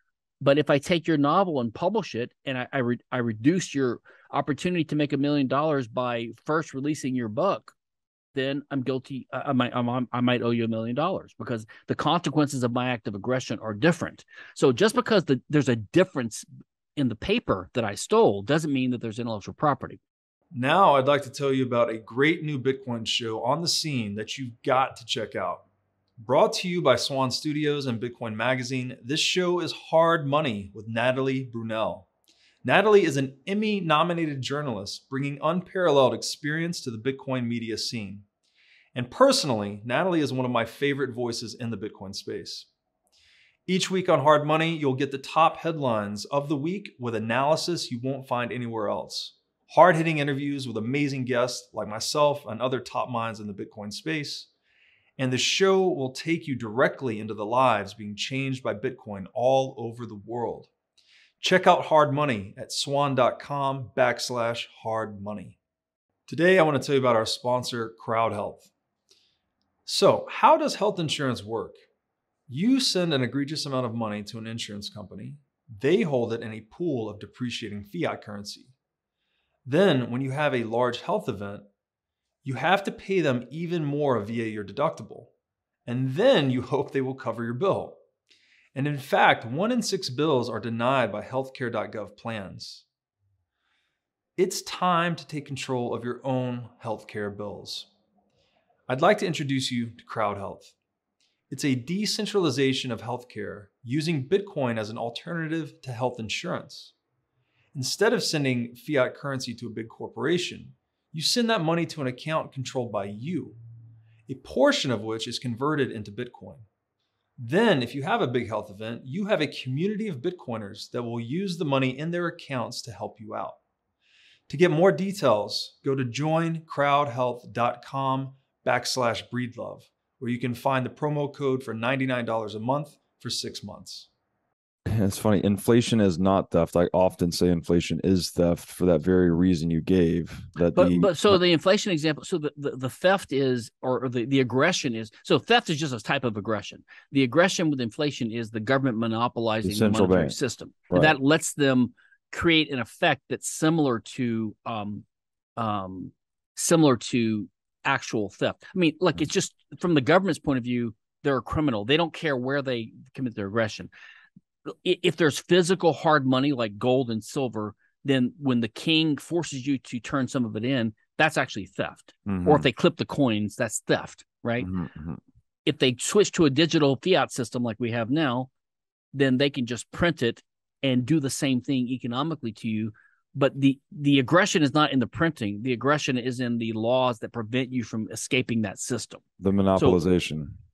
but if I take your novel and publish it, and I I, re- I reduce your opportunity to make a million dollars by first releasing your book, then I'm guilty. I might I'm, i might owe you a million dollars because the consequences of my act of aggression are different. So just because the, there's a difference in the paper that I stole doesn't mean that there's intellectual property. Now I'd like to tell you about a great new Bitcoin show on the scene that you've got to check out. Brought to you by Swan Studios and Bitcoin Magazine, this show is Hard Money with Natalie Brunell. Natalie is an Emmy nominated journalist bringing unparalleled experience to the Bitcoin media scene. And personally, Natalie is one of my favorite voices in the Bitcoin space. Each week on Hard Money, you'll get the top headlines of the week with analysis you won't find anywhere else. Hard hitting interviews with amazing guests like myself and other top minds in the Bitcoin space and the show will take you directly into the lives being changed by Bitcoin all over the world. Check out Hard Money at swan.com backslash hard money. Today, I want to tell you about our sponsor, Crowd Health. So, how does health insurance work? You send an egregious amount of money to an insurance company, they hold it in a pool of depreciating fiat currency. Then, when you have a large health event, you have to pay them even more via your deductible. And then you hope they will cover your bill. And in fact, one in six bills are denied by healthcare.gov plans. It's time to take control of your own healthcare bills. I'd like to introduce you to CrowdHealth. It's a decentralization of healthcare using Bitcoin as an alternative to health insurance. Instead of sending fiat currency to a big corporation, you send that money to an account controlled by you, a portion of which is converted into Bitcoin. Then, if you have a big health event, you have a community of Bitcoiners that will use the money in their accounts to help you out. To get more details, go to joincrowdhealth.com backslash breedlove, where you can find the promo code for $99 a month for six months. It's funny. Inflation is not theft. I often say inflation is theft for that very reason you gave. That but the, but so the inflation example, so the, the, the theft is or, or the, the aggression is so theft is just a type of aggression. The aggression with inflation is the government monopolizing the, monetary bank. system. Right. that lets them create an effect that's similar to um um similar to actual theft. I mean, like it's just from the government's point of view, they're a criminal. They don't care where they commit their aggression if there's physical hard money like gold and silver, then when the king forces you to turn some of it in, that's actually theft. Mm-hmm. Or if they clip the coins, that's theft, right? Mm-hmm, mm-hmm. If they switch to a digital fiat system like we have now, then they can just print it and do the same thing economically to you. But the the aggression is not in the printing. The aggression is in the laws that prevent you from escaping that system. The monopolization.